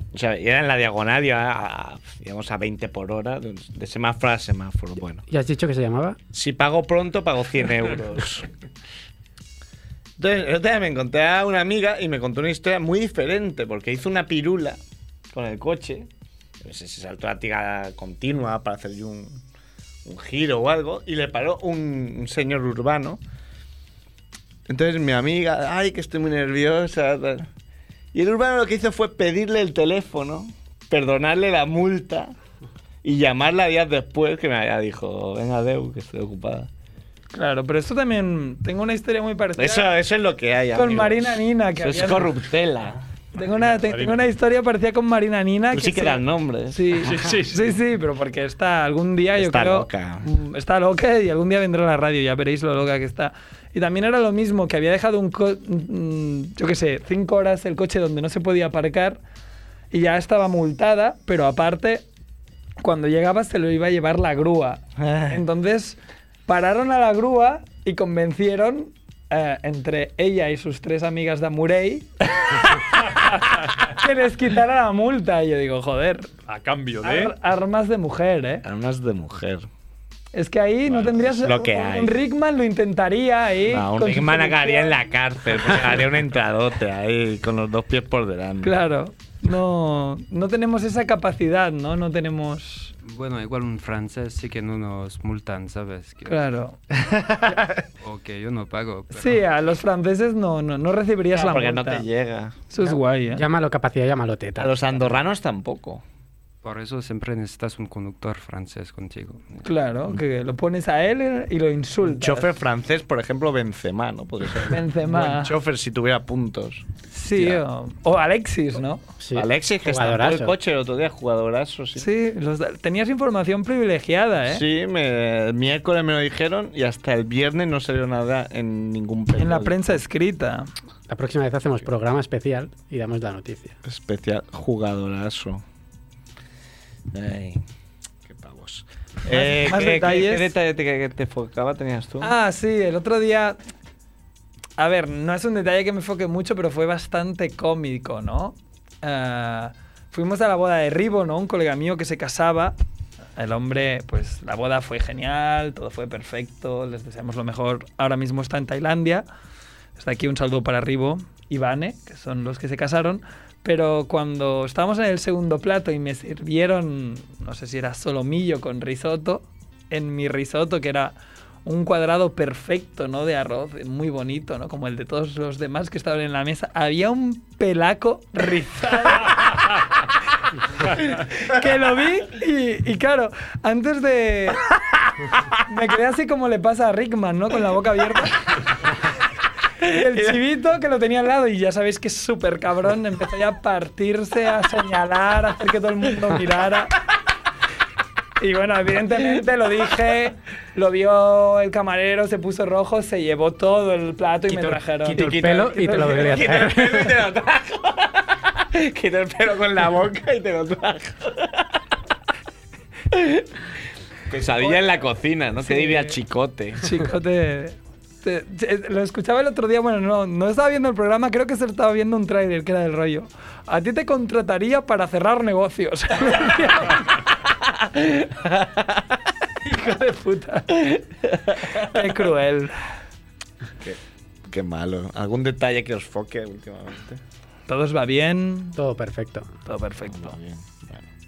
O sea, y era en la diagonal, iba a, a, digamos a 20 por hora, de, de semáforo a semáforo. Bueno, ¿Y has dicho que se llamaba? si pago pronto, pago 100 euros. Entonces, el otro día me encontré a una amiga y me contó una historia muy diferente, porque hizo una pirula con el coche. No sé si saltó la tira continua para hacer un, un giro o algo, y le paró un, un señor urbano. Entonces mi amiga, ay, que estoy muy nerviosa. tal. Y el urbano lo que hizo fue pedirle el teléfono, perdonarle la multa y llamarla días después, que me había dijo, venga, Deu, que estoy ocupada. Claro, pero esto también. Tengo una historia muy parecida. Eso, eso es lo que hay. Con amigos. Marina Nina, que Eso es habían- corruptela. Tengo una, te- tengo una historia parecida con Marina Nina. Tú sí que se- dan Ah, nombres. Sí, Sí, sí, sí, sí. sí, pero porque está algún día, yo Está creo. loca. Mm, Está loca y algún día vendrá a la radio, ya veréis lo loca que está. Y también era lo mismo, que había dejado un. co- mm, yo qué sé, cinco horas el coche donde no se podía aparcar y ya estaba multada, pero aparte, cuando llegaba se lo iba a llevar la grúa. Eh. Entonces pararon a la grúa y convencieron eh, entre ella y sus tres amigas de Amurey que les quitara la multa. Y yo digo, joder, A cambio de. ar- armas de mujer, ¿eh? Armas de mujer. Es que ahí no tendrías. lo que un- hay. Un Rickman lo intentaría ahí. No, un con su Rickman policía. acabaría en la cárcel. porque Haría un entradote ahí con los dos pies por delante. Claro. No, no tenemos esa capacidad, ¿no? No tenemos. Bueno, igual un francés sí que no nos multan, ¿sabes? Que- Claro. O que yo no pago. pero- Sí, a los franceses no, no, no recibirías Claro, la porque no multa. te llega. Eso es guay, ¿eh? Llámalo capacidad, llámalo teta. A los andorranos tampoco. Por eso siempre necesitas un conductor francés contigo. Claro, que lo pones a él y lo Un insultas. chofer francés, por ejemplo, Benzema, ¿no? Podría ser. Benzema. Un chofer si tuviera puntos. Sí, o, o Alexis, ¿no? Sí. Alexis, que estampó Jugadorazo. el coche el otro día, jugadorazo, sí. Sí, los da- tenías información privilegiada, ¿eh? Sí, me, el miércoles me lo dijeron y hasta el viernes no salió nada en ningún En la periódico prensa escrita. La próxima vez hacemos programa especial y damos la noticia. especial. Jugadorazo. Ay, qué pavos. más Eh, ¿qué, qué- detalles? qué detalle te, que te enfocaba tenías tú? Ah, sí, el otro día. A ver, no es un detalle que me enfoque mucho, pero fue bastante cómico, ¿no? Ah, fuimos a la boda de Ribo, ¿no? Un colega mío que se casaba. El hombre, pues la boda fue genial, todo fue perfecto, les deseamos lo mejor. Ahora mismo está en Tailandia. Desde aquí un saludo para Ribo y Vane, que son los que se casaron. Pero cuando estábamos en el segundo plato y me sirvieron, no sé si era solomillo con risotto, en mi risotto, que era un cuadrado perfecto, ¿no? De arroz, muy bonito, ¿no? Como el de todos los demás que estaban en la mesa, había un pelaco rizado. que lo vi y, y claro, antes de... Me quedé así como le pasa a Rickman, ¿no? Con la boca abierta. El chivito que lo tenía al lado y ya sabéis que es súper cabrón, empezó ya a partirse, a señalar, a hacer que todo el mundo mirara. Y bueno, evidentemente lo dije, lo vio el camarero, se puso rojo, se llevó todo el plato y me trajeron. Quito el pelo y te lo deberías Quita el traer. pelo y te lo trajo. Quita el pelo con la boca y te lo trajo. Pesadilla en la cocina, ¿no? Te diría chicote. Chico, te, te- te- lo escuchaba el otro día, bueno, no, no estaba viendo el programa, creo que se estaba viendo un tráiler que era del rollo. A ti te contrataría para cerrar negocios. Hijo de puta. Qué cruel. Qué malo. ¿Algún detalle que os foque últimamente? Todos va bien, Todo perfecto. todo perfecto. Bien, bueno.